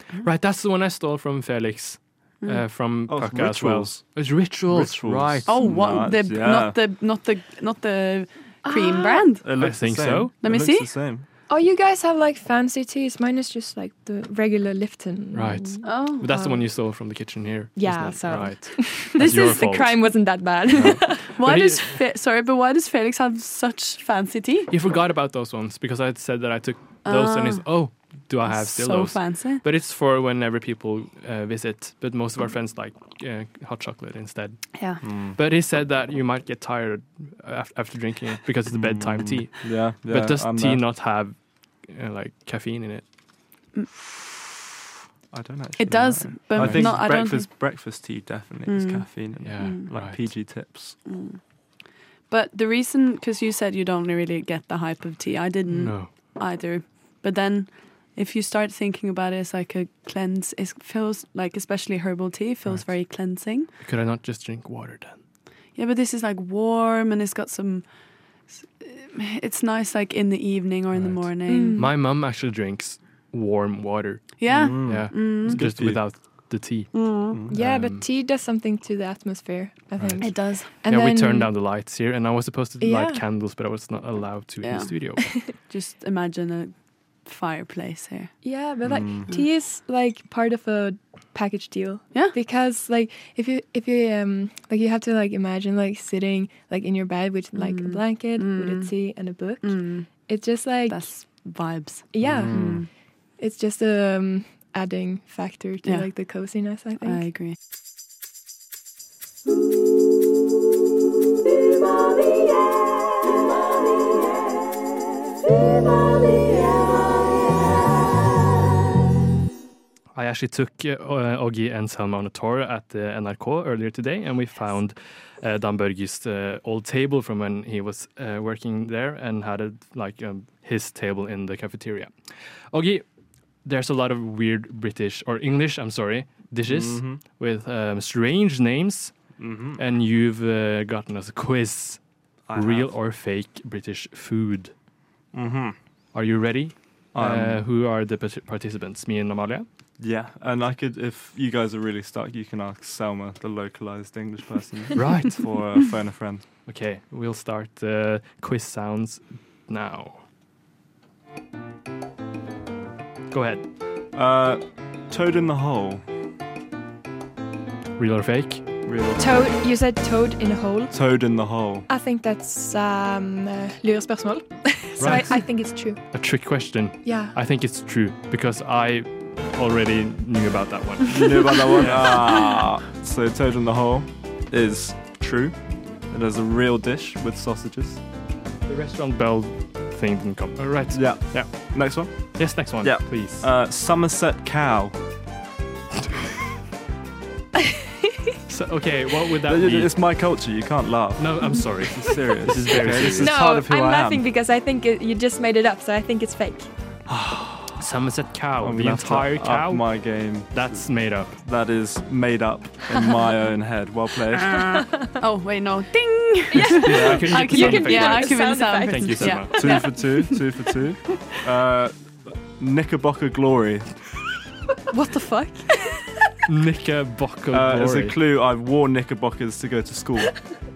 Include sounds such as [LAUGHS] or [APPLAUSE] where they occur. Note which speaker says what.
Speaker 1: Right, that's the one I stole from Felix.
Speaker 2: Hmm.
Speaker 3: Mm.
Speaker 1: uh, from
Speaker 4: Oh, it's
Speaker 1: Kaka as well.
Speaker 4: rituals.
Speaker 1: It's rituals,
Speaker 4: Rituals.
Speaker 1: right?
Speaker 2: Oh, what?
Speaker 4: Nice,
Speaker 2: The,
Speaker 4: yeah.
Speaker 2: Not the not the not the cream brand.
Speaker 4: It looks the
Speaker 1: think
Speaker 4: same.
Speaker 1: so.
Speaker 2: Let
Speaker 4: It
Speaker 2: me
Speaker 4: looks
Speaker 2: see.
Speaker 4: The
Speaker 2: [LAUGHS]
Speaker 4: same.
Speaker 3: Ah, Oh, you guys have like fancy teas. Mine is just like the regular Lipton. [LAUGHS]
Speaker 1: Right.
Speaker 2: Oh,
Speaker 1: But that's the one you stole from the kitchen here.
Speaker 3: Yeah,
Speaker 1: wasn't it?
Speaker 3: so- [LAUGHS]
Speaker 1: right.
Speaker 3: This
Speaker 1: Your
Speaker 3: is the
Speaker 1: fault.
Speaker 3: crime wasn't that bad. [LAUGHS]
Speaker 2: why
Speaker 1: But he-
Speaker 2: does Fe- sorry, but why does Felix have such fancy tea?
Speaker 1: You forgot about those ones because I had said that I took those, and
Speaker 2: Ah.
Speaker 3: Ah.
Speaker 1: he's oh, do I have still
Speaker 2: so
Speaker 1: those?
Speaker 2: fancy.
Speaker 1: But it's for whenever people uh, visit. But most of our friends like uh, hot chocolate instead.
Speaker 2: Yeah.
Speaker 1: But he said that you might get tired af- after drinking it because it's a bedtime tea.
Speaker 4: Mm. Yeah, yeah.
Speaker 1: but does
Speaker 4: I'm
Speaker 1: tea
Speaker 4: there.
Speaker 1: Mm. not have uh, like caffeine in it?
Speaker 4: I don't actually.
Speaker 2: It does,
Speaker 4: know.
Speaker 2: but
Speaker 4: I think
Speaker 2: not. I don't.
Speaker 4: breakfast
Speaker 2: Think,
Speaker 4: breakfast tea definitely has
Speaker 2: Mm.
Speaker 4: caffeine in it.
Speaker 1: Yeah,
Speaker 4: Like
Speaker 1: right.
Speaker 4: PG tips.
Speaker 2: but the reason, because you said you don't really get the hype of tea, I didn't
Speaker 1: No.
Speaker 2: either. But then, if you start thinking about it as like a cleanse, it feels like especially herbal tea feels
Speaker 1: Right.
Speaker 2: very cleansing.
Speaker 1: Could I not just drink water then?
Speaker 2: Yeah, but this is like warm and it's got some. It's nice like in the evening or in the
Speaker 1: Right.
Speaker 3: Mm.
Speaker 2: morning.
Speaker 1: My mum actually drinks warm water.
Speaker 2: Yeah.
Speaker 4: Mm.
Speaker 1: Yeah,
Speaker 2: Mm.
Speaker 4: good
Speaker 1: just
Speaker 4: for you.
Speaker 1: without the tea.
Speaker 3: yeah,
Speaker 1: Um,
Speaker 3: but tea does something to the atmosphere, I
Speaker 1: Right.
Speaker 3: think.
Speaker 2: It does.
Speaker 3: And
Speaker 1: yeah,
Speaker 3: then,
Speaker 1: we
Speaker 3: [LAUGHS]
Speaker 1: turned down the lights here, and I was supposed to light
Speaker 3: Yeah.
Speaker 1: candles, but I was not allowed to in
Speaker 2: Yeah.
Speaker 1: the studio.
Speaker 2: Just imagine a fireplace here.
Speaker 3: Yeah, but like
Speaker 4: Mm.
Speaker 3: tea is like part of a package deal.
Speaker 2: Yeah.
Speaker 3: Because like if you if you um like you have to like imagine like sitting like in your bed with like a blanket with a tea and a book. It's just like
Speaker 2: Mm. That's vibes.
Speaker 3: yeah,
Speaker 1: Mm.
Speaker 4: Mm.
Speaker 2: Hmm.
Speaker 3: it's just a um, adding factor to
Speaker 2: Yeah.
Speaker 3: like the coziness. I
Speaker 2: I
Speaker 3: think.
Speaker 2: agree.
Speaker 1: I actually took uh, Oggy and Selma on a tour at uh, the NRK earlier today, and we found uh, Dan Børge's uh, old table from when he was uh, working there and had a, like um, his table in the cafeteria. Oggy, there's a lot of weird British or English, I'm sorry, dishes
Speaker 4: Mm-hmm.
Speaker 1: with um, strange names, and you've uh, gotten us a quiz:
Speaker 4: I
Speaker 1: real
Speaker 4: have.
Speaker 1: or fake British food.
Speaker 4: Mhm.
Speaker 1: Are you ready? uh,
Speaker 4: Um,
Speaker 1: who are the parti- participants? Me and
Speaker 4: [LAUGHS]
Speaker 1: Amalia.
Speaker 4: Yeah, and I could, if you guys are really stuck, you can ask Selma, the localized English
Speaker 2: [LAUGHS]
Speaker 4: person,
Speaker 1: Right.
Speaker 4: for uh, phone a friend.
Speaker 1: Okay, we'll start uh, quiz sounds now. Go ahead.
Speaker 4: Uh, Toad in the hole.
Speaker 1: Real or fake?
Speaker 4: Real.
Speaker 3: Toad, you said toad in a hole.
Speaker 4: Toad in the hole.
Speaker 3: I think that's um, uh, lurespørsmål. [LAUGHS] so
Speaker 1: Right.
Speaker 3: I, I think it's true.
Speaker 1: A trick question.
Speaker 3: Yeah.
Speaker 1: I think it's true because I already knew about that
Speaker 4: [LAUGHS]
Speaker 1: one.
Speaker 4: You know about that one? ah, so Toad in the hole is true. It is a real dish with sausages.
Speaker 1: the restaurant bell thing didn't come. All right.
Speaker 4: Yeah.
Speaker 1: Yeah.
Speaker 4: Next one.
Speaker 1: Yes, next one,
Speaker 4: Yeah.
Speaker 1: please.
Speaker 4: Uh, Somerset cow.
Speaker 1: so, okay, what would that
Speaker 4: It-
Speaker 1: be?
Speaker 4: It's my culture. You can't laugh.
Speaker 1: No, I'm sorry.
Speaker 4: This is serious. this is
Speaker 1: very
Speaker 4: This is
Speaker 3: no,
Speaker 4: part of who
Speaker 3: I'm
Speaker 4: I am.
Speaker 3: laughing because I think it, you just made it up, so I think it's fake.
Speaker 1: Somerset cow.
Speaker 4: I'm
Speaker 1: the
Speaker 4: gonna have to
Speaker 1: entire
Speaker 4: Oh, up
Speaker 1: cow?
Speaker 4: my game.
Speaker 1: That's made
Speaker 2: [LAUGHS]
Speaker 1: up.
Speaker 4: That is made up
Speaker 1: [LAUGHS]
Speaker 4: in my own head. Well played.
Speaker 1: Ah.
Speaker 2: Oh wait, no. Ding.
Speaker 1: Yeah, I couldn't
Speaker 2: I
Speaker 1: get the
Speaker 2: can-
Speaker 1: sound
Speaker 2: you can-
Speaker 1: effect
Speaker 2: yeah,
Speaker 1: right.
Speaker 2: I can be the
Speaker 3: Sound
Speaker 2: sound
Speaker 3: effect.
Speaker 1: Thank you,
Speaker 2: person.
Speaker 1: Selma.
Speaker 4: two for two, two for two. Uh, Knickerbocker Glory.
Speaker 3: What the fuck?
Speaker 1: Knickerbocker
Speaker 4: Uh, as a
Speaker 1: Oh, glory.
Speaker 4: clue, I wore knickerbockers to go to
Speaker 1: [LAUGHS]
Speaker 4: school